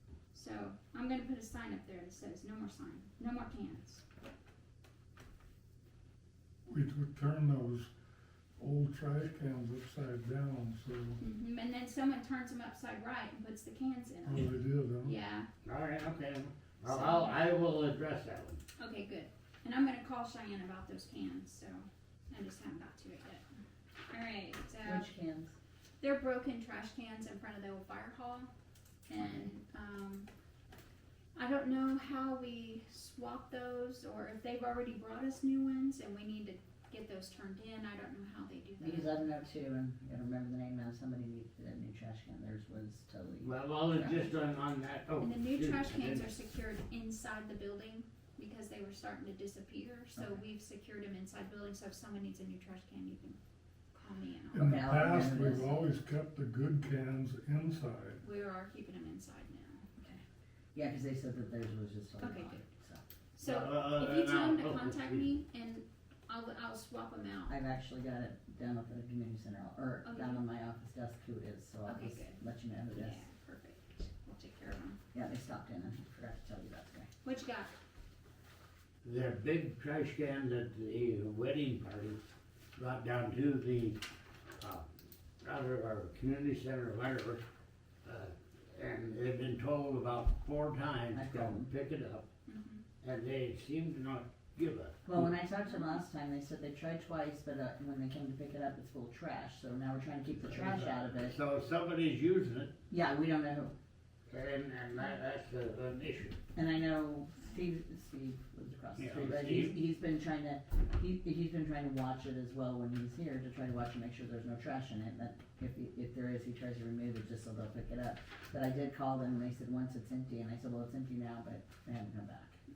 So I'm gonna put a sign up there that says no more sign, no more cans. We would turn those old trash cans upside down, so, And then someone turns them upside right and puts the cans in oh, they them. did, huh? Yeah, All right, okay. I'll, So- I'll, I will address that one. okay, good. And I'm gonna call Cheyenne about those cans, so I just haven't got to it yet. Alright, uh, Which cans? they're broken trash cans in front of the old fire hall. And, um, I don't know how we swap those or if they've already brought us new ones and we need to get those turned in. I don't know how they do that. Because I don't know too, and I gotta remember the name now, somebody needed that new trash can, theirs was totally. Well, I'll just on, on that, oh. And the new shoot, trash I cans didn't- are secured inside the building because they were starting to disappear, so Okay. we've secured them inside building, so if someone needs a new trash can, you can call me and I'll, In the Okay, I'll past, remember we've this. always kept the good cans inside. we are keeping them inside now. Yeah, cause they said that theirs was just Okay, totally gone, good. so. So Uh, if you tell them to uh, uh, contact me and I'll, I'll swap them out. I've actually got it down up at the community center, uh, or Oh, down yeah. on my office desk who it is, so I'll Okay, just good. let you know who Yeah, it is. perfect. We'll take care of them. Yeah, they stopped in, and I forgot to tell you about today. What you got? Their big trash can that the wedding party brought down to the, uh, out of our community center or whatever. uh, And they've been told about four times, I come don't. pick it up, Mm-hmm. and they seem to not give a. Well, when I talked to them last time, they said they tried twice, but, uh, when they came to pick it up, it's full of trash, so now we're trying to keep the trash out of it. So somebody's using it, Yeah, we don't know who. and, and that, that's a- an issue. And I know Steve, Steve lives across the Yeah, street, but he's, Steve. he's been trying to, he, he's been trying to watch it as well when he's here, to try to watch and make sure there's no trash in it, that if, he- if there is, he tries to remove it just so they'll pick it up. But I did call them, and they said, once it's empty, and I said, well, it's empty now, but they haven't come back.